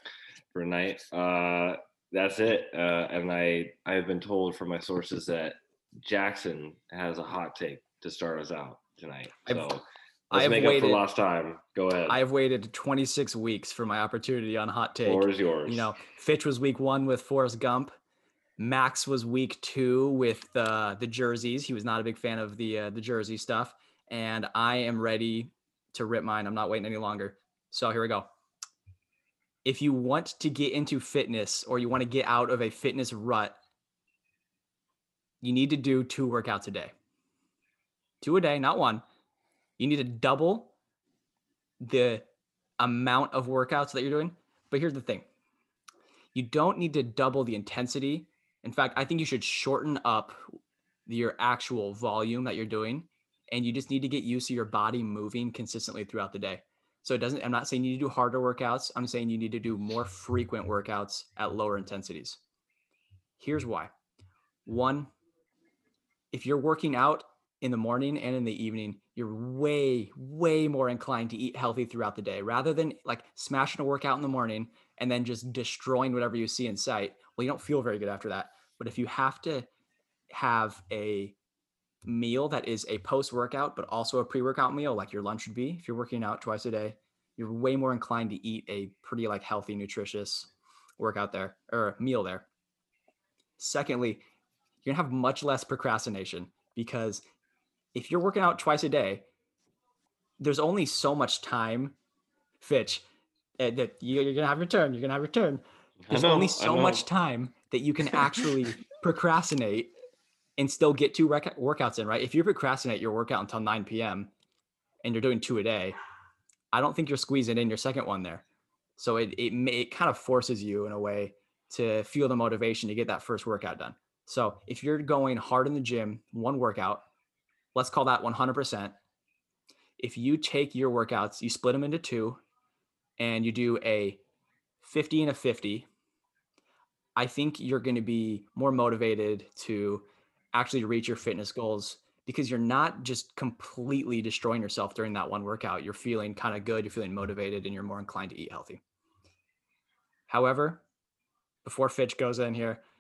for tonight. Uh, that's it. Uh, and I I have been told from my sources that Jackson has a hot take to start us out tonight. I've- So I let's have make up waited- for lost time. Go ahead. I have waited 26 weeks for my opportunity on Hot Take. Floor is yours. You know, Fitch was week one with Forrest Gump. Max was week two with uh, the jerseys. He was not a big fan of the uh, the jersey stuff, and I am ready to rip mine. I'm not waiting any longer. So here we go. If you want to get into fitness or you want to get out of a fitness rut, you need to do two workouts a day. Two a day, not one. You need to double the amount of workouts that you're doing. But here's the thing you don't need to double the intensity. In fact, I think you should shorten up your actual volume that you're doing. And you just need to get used to your body moving consistently throughout the day. So it doesn't, I'm not saying you need to do harder workouts. I'm saying you need to do more frequent workouts at lower intensities. Here's why. One, if you're working out in the morning and in the evening, you're way, way more inclined to eat healthy throughout the day rather than like smashing a workout in the morning and then just destroying whatever you see in sight. Well, you don't feel very good after that. But if you have to have a meal that is a post workout, but also a pre workout meal, like your lunch would be, if you're working out twice a day, you're way more inclined to eat a pretty like healthy, nutritious workout there or meal there. Secondly, you're gonna have much less procrastination because if you're working out twice a day, there's only so much time, Fitch, uh, that you- you're gonna have your turn. You're gonna have your turn. There's know, only so much time that you can actually procrastinate and still get two rec- workouts in, right? If you procrastinate your workout until 9 p.m. and you're doing two a day, I don't think you're squeezing in your second one there. So it it, may, it kind of forces you in a way to feel the motivation to get that first workout done. So if you're going hard in the gym, one workout, let's call that 100%. If you take your workouts, you split them into two, and you do a 50 and a 50, I think you're going to be more motivated to actually reach your fitness goals because you're not just completely destroying yourself during that one workout. You're feeling kind of good, you're feeling motivated, and you're more inclined to eat healthy. However, before Fitch goes in here,